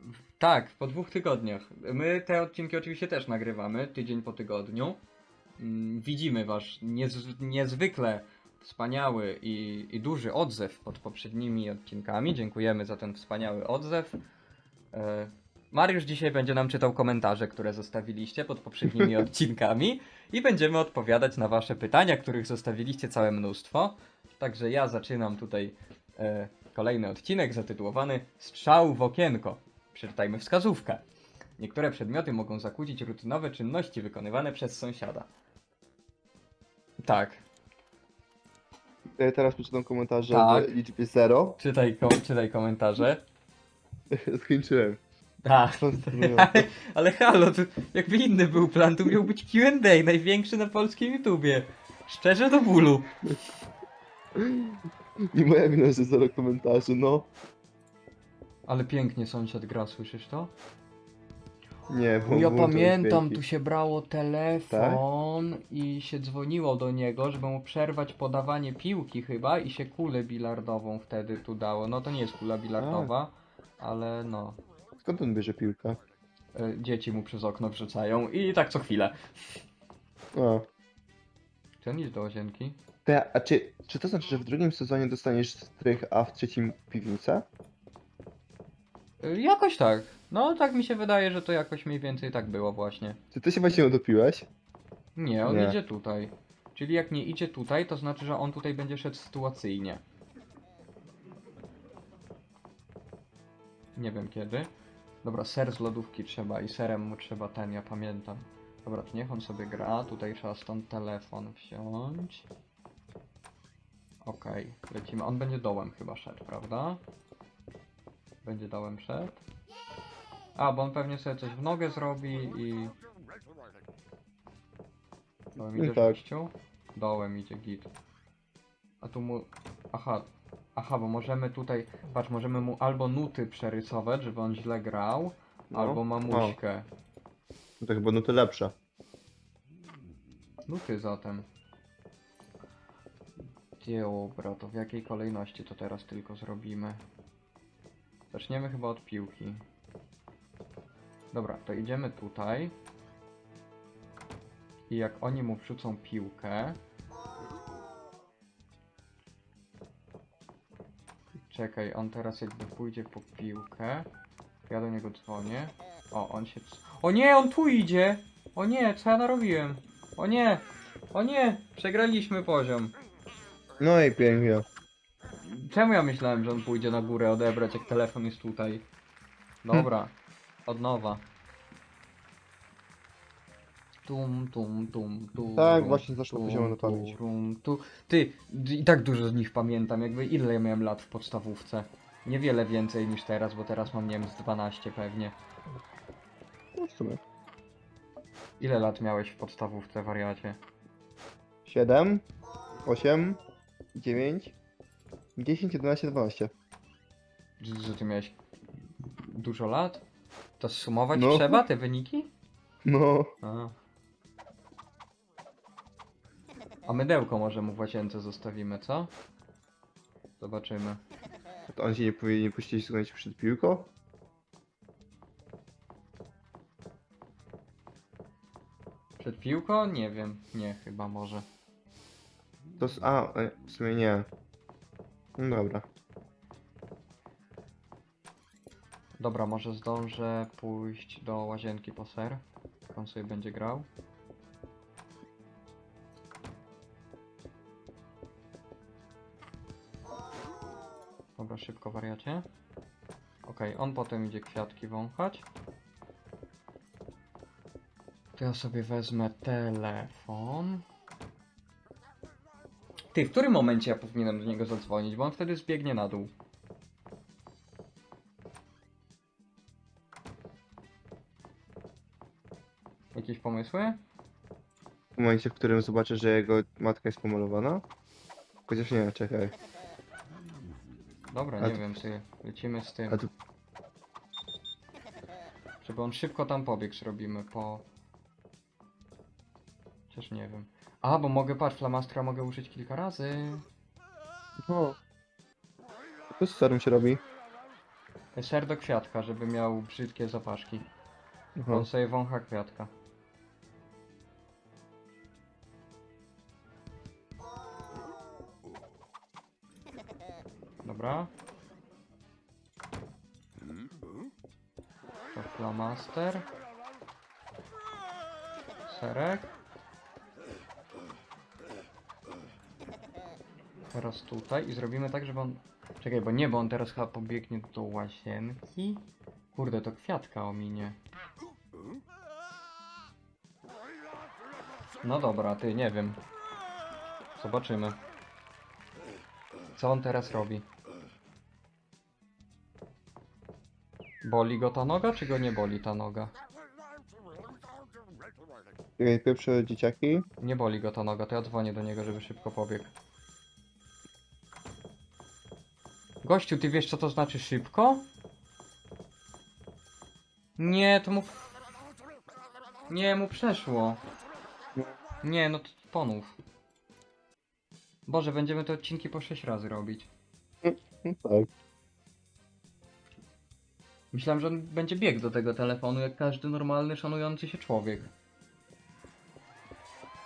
Tak, po dwóch tygodniach. My te odcinki oczywiście też nagrywamy, tydzień po tygodniu. Mm, Widzimy wasz niez, niezwykle wspaniały i, i duży odzew pod poprzednimi odcinkami. Dziękujemy za ten wspaniały odzew. E, Mariusz dzisiaj będzie nam czytał komentarze, które zostawiliście pod poprzednimi odcinkami i będziemy odpowiadać na wasze pytania, których zostawiliście całe mnóstwo. Także ja zaczynam tutaj e, kolejny odcinek zatytułowany Strzał w okienko. Przeczytajmy wskazówkę. Niektóre przedmioty mogą zakłócić rutynowe czynności wykonywane przez sąsiada. Tak, Ja teraz przeczytam komentarze Tak. w liczbie 0. czytaj, kom- czytaj komentarze. Skończyłem. Tak. Fascynujące. Ale halo, to jakby inny był plan, to miał być Q&A, największy na polskim YouTubie. Szczerze do bólu. Nie moja wina, że 0 komentarzy, no. Ale pięknie sąsiad gra, słyszysz to? Nie, bo Ja pamiętam, tu się brało telefon i się dzwoniło do niego, żeby mu przerwać podawanie piłki chyba i się kulę bilardową wtedy tu dało. No to nie jest kula bilardowa, ale no. Skąd on bierze piłkę? e, Dzieci mu przez okno wrzucają i tak co chwilę. A. Czy on iść do łazienki? Ja, a czy, czy to znaczy, że w drugim sezonie dostaniesz strych, a w trzecim piwnicę? E, Jakoś tak. No tak mi się wydaje, że to jakoś mniej więcej tak było właśnie. Czy ty się właśnie utopiłeś? Nie, on Nie. idzie tutaj. Czyli jak nie idzie tutaj, to znaczy, że on tutaj będzie szedł sytuacyjnie. Nie wiem kiedy. Dobra, ser z lodówki trzeba i serem mu trzeba ten, ja pamiętam. Dobra, to niech on sobie gra, tutaj trzeba stąd telefon wziąć. Okej, lecimy. On będzie dołem chyba szedł, prawda? Będzie dołem szedł. A, bo on pewnie sobie coś w nogę zrobi i... Dołem idziesz tak. Dołem idzie git. A tu mu... Aha. Aha, bo możemy tutaj... Patrz, możemy mu albo nuty przerysować, żeby on źle grał, No. albo mamuśkę. No to chyba to lepsze. Nuty zatem. Dobra, to w jakiej kolejności to teraz tylko zrobimy? Zaczniemy chyba od piłki. Dobra, to idziemy tutaj. I jak oni mu wrzucą piłkę... Czekaj, on teraz jakby pójdzie po piłkę. Ja do niego dzwonię. O, on się... O nie, on tu idzie! O nie, co ja narobiłem? O nie! O nie! Przegraliśmy poziom. No i pięknie. Czemu ja myślałem, że on pójdzie na górę odebrać, jak telefon jest tutaj? Dobra, od nowa. Tum, tum, tum, tum. Tak, właśnie zaszło tum, poziomo na pamięć. tum, tu. Ty, d- i tak dużo z nich pamiętam, jakby ile ja miałem lat w podstawówce. Niewiele więcej niż teraz, bo teraz mam, nie wiem, z 12 pewnie. No w sumie. Ile lat miałeś w podstawówce, wariacie? 7, 8, 9, 10, 11, 12. Że, że ty miałeś dużo lat? To sumować No. trzeba te wyniki? No. A. A mydełko może mu w łazience zostawimy, co? Zobaczymy. To on się nie powinien puścić słuchać przed piłką? Przed piłką? Nie wiem. Nie, chyba może. To s- a, e, w sumie nie. No dobra. Dobra, może zdążę pójść do łazienki po ser. Jak on sobie będzie grał. Dobra, szybko wariacie. Okej, on potem idzie kwiatki wąchać. To ja sobie wezmę telefon. Ty, w którym momencie ja powinienem do niego zadzwonić? Bo on wtedy zbiegnie na dół. Jakieś pomysły? W momencie, w którym zobaczę, że jego matka jest pomalowana? Chociaż nie, czekaj. Dobra, A nie tu- wiem, sobie lecimy z tym. A tu Żeby on szybko tam pobiegł, zrobimy po... Chociaż nie wiem. A, bo mogę, patrz, flamastra mogę użyć kilka razy. O. Co z serem się robi? Ser do kwiatka, żeby miał brzydkie zapaszki. Aha. On sobie wącha kwiatka. Dobra. To flamaster. Serek. Teraz tutaj i zrobimy tak, żeby on... Czekaj, bo nie, bo on teraz chyba pobiegnie do łazienki. Kurde, to kwiatka ominie. No dobra, ty, nie wiem. Zobaczymy. Co on teraz robi? Boli go ta noga, czy go nie boli ta noga? Czekaj, pierwsze dzieciaki. Nie boli go ta noga, to ja dzwonię do niego, żeby szybko pobiegł. Gościu, ty wiesz co to znaczy szybko? Nie, to mu... Nie, mu przeszło. Nie, no to ponów. Boże, będziemy te odcinki po 6 razy robić. Tak. Myślałem, że on będzie biegł do tego telefonu jak każdy normalny, szanujący się człowiek.